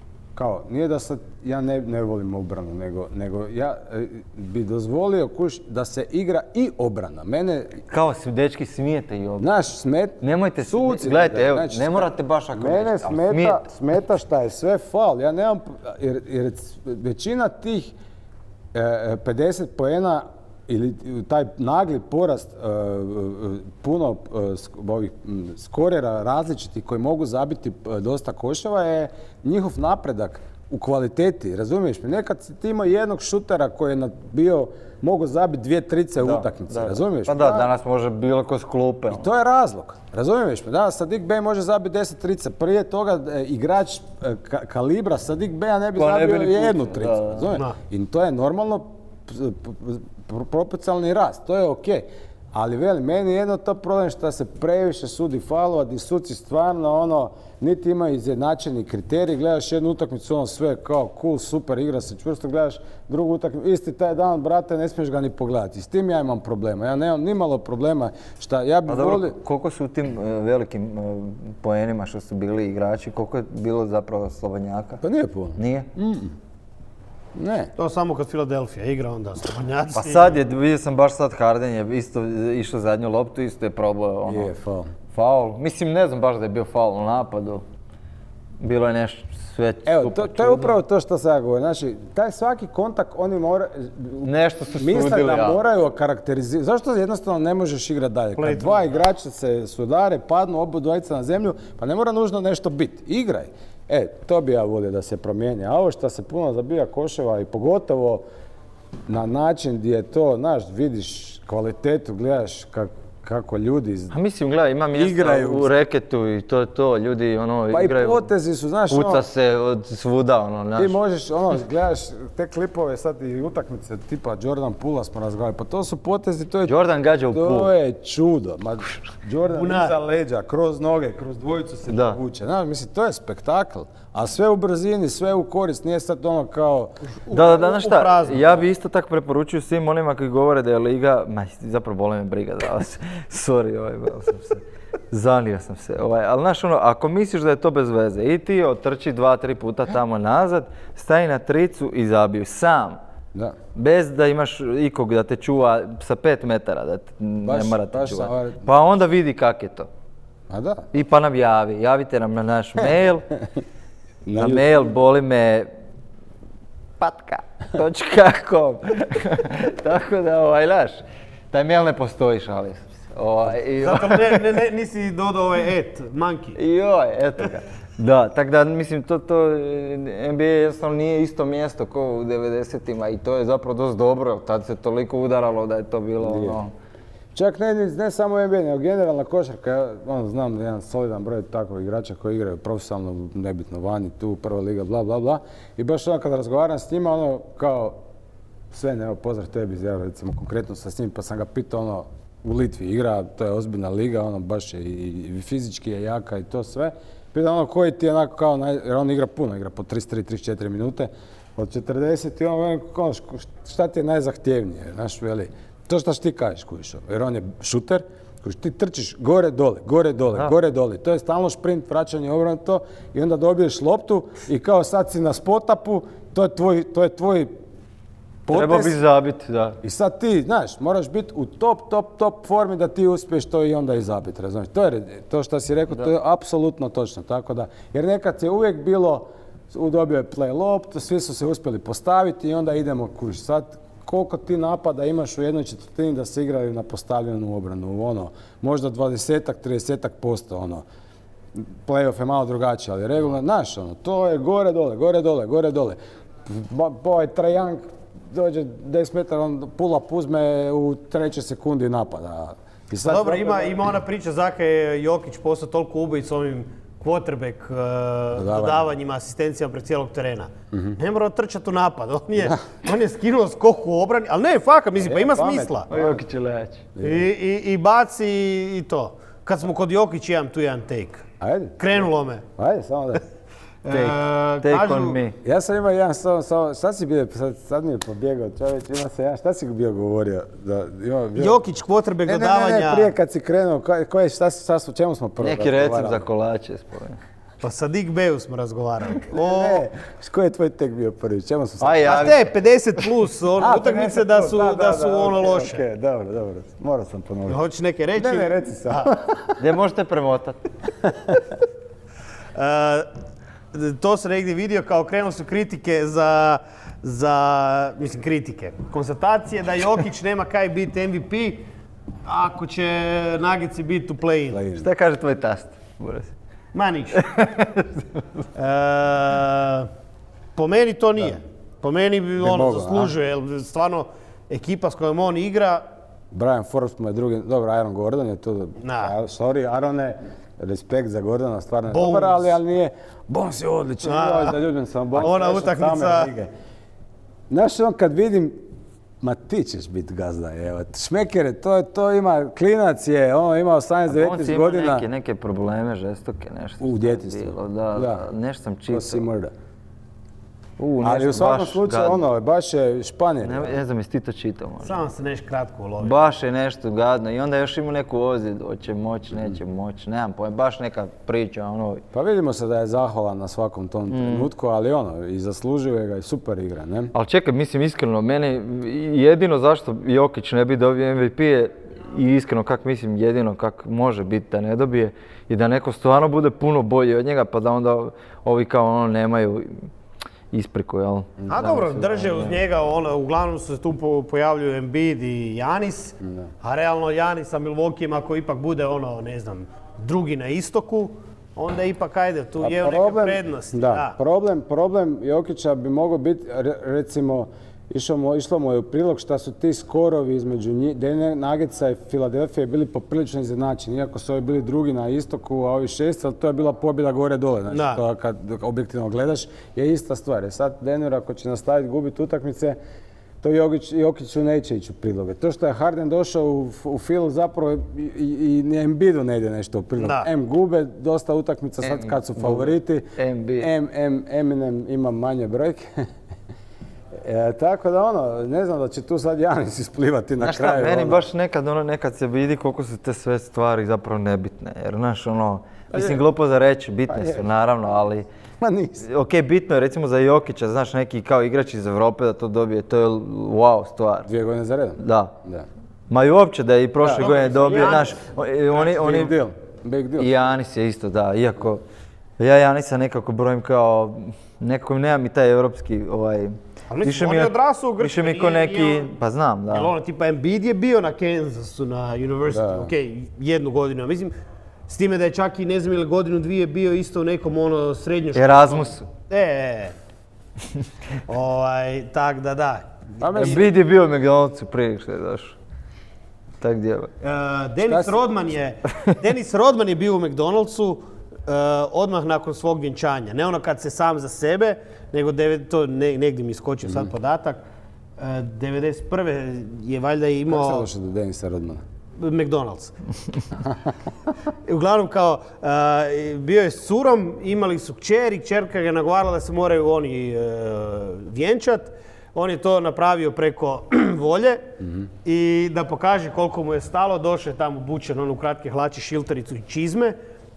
kao, nije da sad, ja ne, ne volim obranu, nego, nego ja e, bi dozvolio kuš da se igra i obrana. Mene, Kao se, dečki, smijete i ovo. naš smet, Nemojte se- suci, gledajte, evo, znači, ne morate baš ako Mene smeta, smijete. smeta šta je sve faul. Ja nemam, jer, jer većina tih e, e, 50 poena ili taj nagli porast e, e, puno e, sk- ovih skorera različitih koji mogu zabiti dosta koševa je njihov napredak u kvaliteti, razumiješ me? Nekad si ti imao jednog šutera koji je bio, mogu zabiti dvije trice u utakmici, razumiješ Pa me? da, danas može bilo ko s klupe. ono. To je razlog. Razumiješ me? Da, Sadik Bey može zabiti 10 trica. Prije toga e, igrač e, ka- kalibra Sadik Beja ne bi Pa ne bi zabio jednu tricu. da, da. razumiješ? Da. I to je normalno proporcionalni rast. To je ok. Ali veli, meni je jedno to problem što se previše sudi faulova, di suci stvarno ono, niti imaju izjednačeni kriterij, gledaš jednu utakmicu, ono sve kao cool, super, igra se čvrsto, gledaš drugu utakmicu, isti taj dan, brate, ne smiješ ga ni pogledati. S tim ja imam problema. Ja nemam nimalo problema šta ja bi A dobro, volio... koliko su u tim e, velikim e, poenima što su bili igrači, koliko je bilo zapravo slobodnjaka? Pa nije puno. Nije? Ne. to samo kad Filadelfija igra, onda slobodnjaci. Pa sad je, vidio sam baš sad Harden je isto išao zadnju loptu, isto je probao ono, Je, faul. faul. Mislim, ne znam baš da je bio faul u napadu. Bilo je nešto sve Evo, to, to je upravo to što sam ja govorio. Znači, taj svaki kontakt, oni moraju, Nešto su misle sudili, da ja. moraju karakterizirati. Zašto jednostavno ne možeš igrati dalje? Kad Playthrough. dva igrača se sudare, padnu obu dvojica na zemlju, pa ne mora nužno nešto biti. Igraj. E, to bi ja volio da se promijeni. A ovo što se puno zabija koševa i pogotovo na način gdje je to, znaš, vidiš kvalitetu, gledaš kak- kako ljudi A mislim, gledaj, ima mjesta Igraju. u reketu i to je to, ljudi ono Pa i igraju, potezi su, znaš, ono- puca se od svuda, ono, Ti znaš. možeš, ono, gledaš te klipove sad i utakmice tipa Jordan Pula smo razgovarali, pa to su potezi, to je, Jordan gađa u to pul. je čudo. Ma, Jordan iza leđa, kroz noge, kroz dvojicu se Da. vuče. Znaš, mislim, to je spektakl. A sve u brzini, sve u korist, nije sad ono kao... Da, da, da, znaš u šta, prazno. ja bi isto tako preporučio svim onima koji govore da je liga, ma zapravo bole me briga za vas, sorry, ovaj, sam se, zanio sam se, ovaj, ali znaš ono, ako misliš da je to bez veze, i ti otrči dva, tri puta tamo nazad, staji na tricu i zabiju, sam, Da. bez da imaš ikog da te čuva sa pet metara, da te, ne mora te baš čuvati. Pa onda vidi kak je to. A da. I pa nam javi, javite nam na naš mail, na mail boli me patka.com Tako da, ovaj, znaš, taj mail ne postoji, šalim se. Ovaj, i, Zato ne, ne, ne, nisi dodao ovaj et, monkey. joj, eto ga. Da, tako da mislim to, to NBA jednostavno nije isto mjesto kao u 90-ima i to je zapravo dosta dobro, tad se toliko udaralo da je to bilo ono... Čak ne, ne samo NBA, nego generalna košarka. Ja ono, znam jedan solidan broj takvih igrača koji igraju profesionalno, nebitno vani, tu, prva liga, bla, bla, bla. I baš ono kada razgovaram s njima, ono, kao, sve ne, evo, pozdrav tebi, ja recimo konkretno sa s njim, pa sam ga pitao, ono, u Litvi igra, to je ozbiljna liga, ono, baš je i, fizički je jaka i to sve. Pitao ono, koji ti je onako kao, naj, jer on igra puno, igra po 33-34 minute, od 40 i ono, šk- šta ti je najzahtjevnije, znaš, veli, to što ti kažeš, kužiš, jer on je šuter, kužiš, ti trčiš gore, dole, gore, dole, Da. gore, dole, to je stalno šprint, vraćanje obrnuto i onda dobiješ loptu i kao sad si na spotapu, to je tvoj, to je tvoj Treba bi zabiti, da. I sad ti, znaš, moraš biti u top, top, top formi da ti uspiješ to i onda i zabiti, razumiješ? To je, to što si rekao, to je apsolutno točno, tako da, jer nekad je uvijek bilo, u dobio je play loptu, svi su se uspjeli postaviti i onda idemo kuš. Sad, koliko ti napada imaš u jednoj četvrtini da se igraju na postavljenu obranu, ono, možda 20-ak, 30-ak posto, ono, playoff je malo drugačiji, ali regularno, znaš, ono, to je gore, dole, gore, dole, gore, dole. Ba- Ovaj Trajank dođe 10 metara, on pull up uzme u trećoj sekundi napada. I sad Dobro, ima, ima ona priča Zaka je Jokić postao toliko ubojic ovim quarterback uh, dodavanjima, asistencijama pred cijelog terena. Ne mora trčati u napad, on je, on je skinuo skok u obrani, ali ne, faka, mislim, pa Je, ima pametno. smisla. Jokić je. I, i, I baci i to. Kad smo kod Jokić, imam tu jedan take. Ajde, Krenulo me. ajde, samo da. Take, E, take kažu- on me. Ja sam imao jedan, samo, samo, šta si bio, sad, sad mi je pobjegao čovječ, ima se jedan, šta si bio govorio? Da, ima, bio- Jokić, quarterback ne, ne, ne, dodavanja. ne, prije kad si krenuo, ko, ko je, šta, si- šta, su- o čemu smo prvo Neki recept za kolače spomenuo. Pa sa Dick Beju smo razgovarali. O, Ne, koji je tvoj tek bio prvi, čemu smo sad- Aj, a te 50 plus, on, A, utakmice 50 da su, da, su ono okej, loše. okej, dobro, dobro, morao sam ponoviti. Hoćeš neke reći? Ne, ne, reci sam. Gdje možete premotati? To sam negdje vidio kao krenule su kritike za, za, mislim kritike, konstatacije da Jokić nema kaj biti MVP ako će Nagici biti u play-in. Play-in. Šta kaže tvoj tast? Boris? Ma ništa. E, po meni to nije. Po meni bi ono mogao, a? zaslužuje, jer stvarno ekipa s kojom on igra, Brian Forbes mu je drugi, dobro, Aaron Gordon je tu, Da. Sorry Arone, respekt za Gordona, stvarno je dobar, ali, ali nije, Bones je odličan, Da. joj, zaljubim sam Bones. Ona utakmica-. Znaš, on kad vidim, ma ti ćeš biti gazda, evo, šmekere, to, to ima, klinac je, on ima On 18-19 si ima godina. neke, neke probleme žestoke, nešto. U bilo, Da, Da. nešto sam To čitao. si mrda. U, Ali nešto u svakom baš slučaju, gadno. ono, baš je španjer. Ne, ne znam, jesi ti to čitao možda? samo se neš kratko ulovi. Baš je nešto gadno i onda još ima neku ozljedu, hoće moći, neće moći, nemam pojma, baš neka priča, ono, Pa vidimo se da je zahvalan na svakom tom trenutku, ali ono, i zaslužuje ga i super igra, ne? Ali čekaj, mislim iskreno, mene jedino zašto Jokić ne bi dobio MVP je i iskreno kak mislim jedino kak može biti da ne dobije i da neko stvarno bude puno bolji od njega pa da onda ovi kao ono nemaju ispriku, jel? A dobro, drže uz njega, ono, uglavnom se tu po- pojavljuju Embiid i Janis, a realno Janis sa Milwaukeeom ako ipak bude ono, ne znam, drugi na istoku, onda ipak ajde, tu A je neke prednosti. Da, problem, problem Jokića bi mogao biti, re- recimo, išlo mu, išlo mu je u prilog šta su ti skorovi između njih, Denver Nuggetsa i Filadelfije bili poprilično izjednačeni, iako su ovi bili drugi na istoku, a ovi šest, ali to je bila pobjeda gore dole, znači Da. to kad objektivno gledaš je ista stvar. Jer sad Denver ako će nastaviti gubiti utakmice, to Jokić, Jokiću neće ići u priloge. To što je Harden došao u, u Phil zapravo i, i, i Embiidu ne ide nešto u prilog. Da. M gube dosta utakmica sad kad su favoriti. Embiid. M, M, Eminem ima manje brojke. E, tako da ono, ne znam da će tu sad Janis isplivati na Znaš šta, kraju. meni ono. baš nekad, ono, nekad se vidi koliko su te sve stvari zapravo nebitne. Jer, znaš, ono, mislim, glupo za reći, bitne Pa je. su, naravno, ali... Ma nisi. Ok, bitno je recimo za Jokića, znaš, neki kao igrač iz Europe da to dobije, to je wow stvar. Dvije godine za redom. Da. Da. Ma i uopće da je i prošle Da. godine dobio, znaš, oni, oni, oni, Big deal. Big deal. i Janis je isto, da, iako ja Janisa nekako brojim kao, nekako nemam i taj europski, ovaj, Ali mislim, više on mi je odrasao u Više mi Grčkoj, ko neki, nije on- pa znam, da. Jer ono, tipa Embiid je bio na Kansasu, na University, Da. ok, jednu godinu, a mislim, s time da je čak i ne znam ili godinu dvije bio isto u nekom ono srednjoj školi. Erasmusu. E, e, e. ovaj, tak da da. Pa mislim, Embiid je bio u McDonald'su prije što je došao. Tak djeva. E, Denis Rodman je, Denis Rodman je bio u McDonald'su odmah nakon svog vjenčanja. Ne ono kad se sam za sebe, nego devet- to ne, negdje mi iskočio sad podatak. E, 91. je valjda Kako se imao došao do Denisa Rodmana? McDonald's. Uglavnom kao, e, bio je s curom, imali su kćer i kćerka ga nagovarala da se moraju oni e, vjenčat. On je to napravio preko volje i da pokaže koliko mu je stalo, došao je tamo bučen on u kratke hlače, šiltericu i čizme.